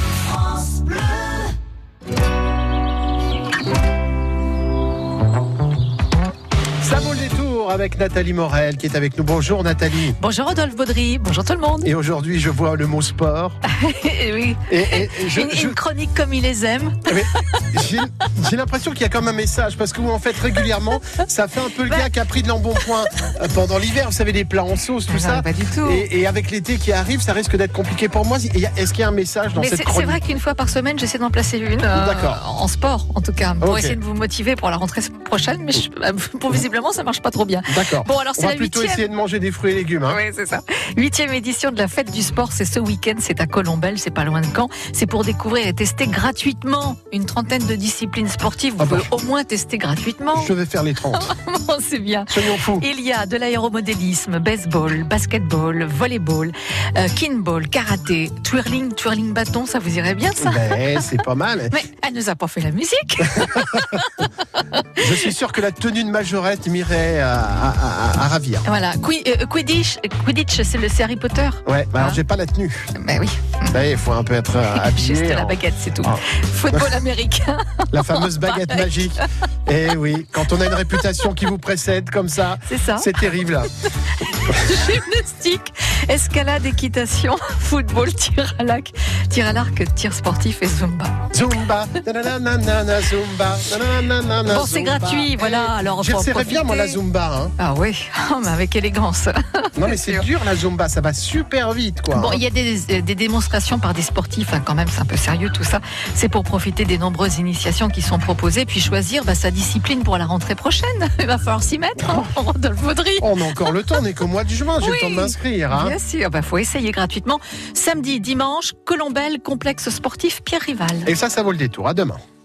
France Bleu. Ça vaut le détour avec Nathalie Morel qui est avec nous. Bonjour Nathalie. Bonjour Rodolphe Baudry, bonjour tout le monde. Et aujourd'hui, je vois le mot sport. oui. Et, et- et je- une, je- une chronique comme il les aime. mais j'ai- J'ai l'impression qu'il y a comme un message parce que vous en faites régulièrement. Ça fait un peu le gars qui a pris de l'embonpoint euh, pendant l'hiver. Vous savez, les plats en sauce, tout ça. du tout. Et, et avec l'été qui arrive, ça risque d'être compliqué pour moi. Et y a- Est-ce qu'il y a un message dans Mais cette c'est c'est chronique vrai qu'une fois par semaine, j'essaie d'en placer une. euh, D'accord. en sport, en tout cas, pour Ok. essayer de vous motiver pour la rentrée prochaine. Mais je- bah, pour visiblement, ça marche pas trop bien. D'accord. Bon, alors On c'est va la plutôt huitième. essayer de manger des fruits et légumes. hein. Oui, c'est ça. Huitième édition de la fête du sport, c'est ce week-end, c'est à Colombelle, c'est pas loin de Caen. C'est pour découvrir et tester gratuitement une trentaine de disciplines sportives. Vous Ah bah. pouvez au moins tester gratuitement. Oh, Je vais faire les 30. c'est bien. Soyons fous. Il y a de l'aéromodélisme, baseball, basketball, volleyball, euh, kinball, karaté, twirling, twirling bâton, ça vous irait bien ça Ben, c'est pas mal. mais elle nous a pas fait la musique. Je suis sûr que la tenue de majorette m'irait à, à- à- à ravir. voilà. Qui- euh, Quidditch, Quidditch, c'est le c'est Harry Potter. Ouais, bah alors Ah. j'ai pas la tenue. Ben oui. Ben, Il faut un peu être euh, Juste habillé. la en- baguette, c'est tout. Ah. Football américain. La fameuse baguette magique. Eh oui, quand on a une réputation qui vous précède comme ça, C'est ça. c'est terrible. Gymnastique, escalade, équitation, football, tir à l'arc, tir à l'arc, tir sportif et zumba. Zumba, nananana, zumba, nananana, Bon, c'est zumba. gratuit, Eh, voilà. Alors, on J'y peut en resserrais bien, moi, la profiter. Zumba. hein. Ah oui, Ah, mais avec élégance. Non, mais c'est sûr. dur, la Zumba. Ça va super vite, quoi. hein. Bon, il y a des, euh, des démonstrations par des sportifs, hein, quand même, c'est un peu sérieux tout ça. C'est pour profiter des nombreuses initiations qui sont proposées, puis choisir bah, sa discipline pour la rentrée prochaine. Il va falloir s'y mettre, hein, Rodolphe Vaudry. On a encore le temps, on est qu'au mois de juin, j'ai Oui. le temps de m'inscrire. hein. Bien sûr, bah, faut essayer gratuitement. Samedi, dimanche, Colombelle, complexe sportif Pierre Rival. Et ça, ça vaut le détour. À demain.